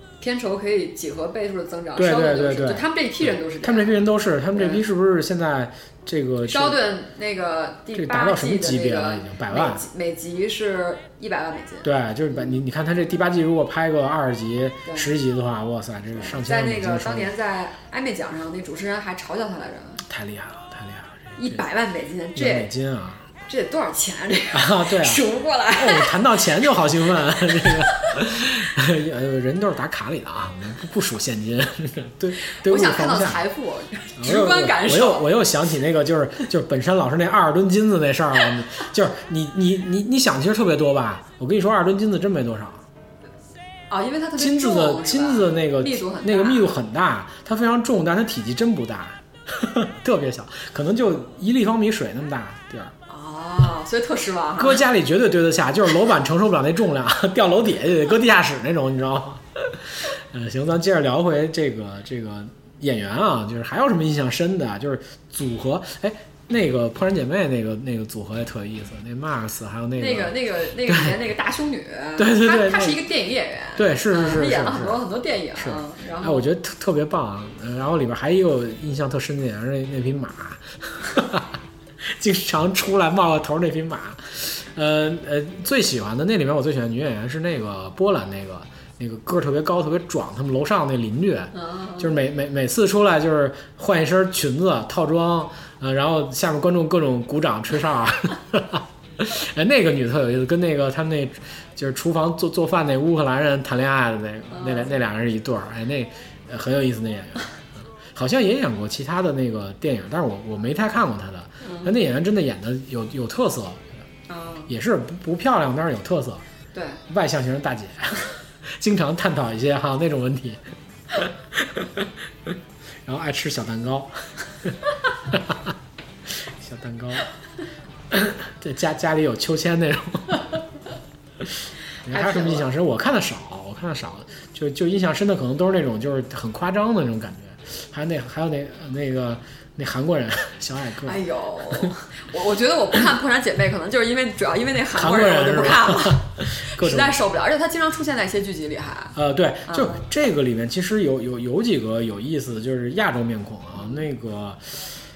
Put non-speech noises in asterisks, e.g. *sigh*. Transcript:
片酬可以几何倍数的增长，对稍对顿就对是，对就他们这一批人都是这他们这样。批人都是，他们这批对是不是现在这个稍顿那个这第达八到什么季级的那别了？已个经百万每。集每集是一百万美金，对，就是把你你看他这第八季，如果拍个二十集、对十集的话，哇塞，这个上在千万美那金个的收当入，年在艾美奖上，那主持人还嘲笑他来着，太厉害了，太厉害了，这一百万美金，这美这金啊这得多少钱啊？这啊，对个啊，数不过来。哦，谈到钱就好兴奋，这个呃人都是打卡里的啊，我们不不数现金，对对我物想放看不到下。财富，我又直观感我又受。我又想起那个就是就是本山老师那二十吨金子那事儿了，就是你你你你想其实特别多吧？我跟你说，二十吨金子真没多少，啊，因为它特别金子的重，金子的那个密度很大那个密度很大，它非常重，但它体积真不大， *laughs* 特别小，可能就一立方米水那么大地儿。啊，所以特失望哈。搁家里绝对堆得下， *laughs* 就是楼板承受不了那重量， *laughs* 掉楼底下就得搁地下室那种，你知道吗？ *laughs* 嗯，行，咱接着聊回这个这个演员啊，就是还有什么印象深的啊，就是组合，哎，那个破产姐妹那个那个组合也特有意思，那 Max 还有那个，那个那个那个以前那个大胸女， *laughs* 对对对她她是那一个电影演员，对，是是嗯是她是是演了很多很多电影，嗯然哎，后我觉得特特别棒啊。呃然后里边还有印象特深的，也是那那匹马， *laughs* 经常出来冒个头儿那匹马。呃呃，最喜欢的那里面我最喜欢的女演员是那个波兰那个那个个儿特别高、特别壮，他们楼上那邻居，嗯，就是每每每次出来就是换一身裙子套装，呃，然后下面观众各种鼓掌吹哨儿。 *laughs* 哎，那个女的特有意思，跟那个他们那就是厨房做做饭那乌克兰人谈恋爱的那个，那俩那俩人是一对儿。哎，那、呃很有意思那演员，嗯好像也演过其他的那个电影，但是我我没太看过他的。但那演员真的演的有有特色，嗯，也是不不漂亮，但是有特色，对，外向型的大姐， *laughs* 经常探讨一些哈那种问题，然后爱吃小蛋糕， *laughs* 小蛋糕，对家家里有秋千那种。你还有什么印象深？我看的少，我看的少，就就印象深的可能都是那种就是很夸张的那种感觉，还有那还有那那个那韩国人小矮个儿，哎呦，我我觉得我不看《破产姐妹》，可能就是因为主要因为那韩国韩人国我就人是不吧看 *laughs* 了，各实种在受不了，而且她经常出现在一些剧集里还。呃，对，就嗯这个里面其实有有有几个有意思的，就是亚洲面孔啊，那个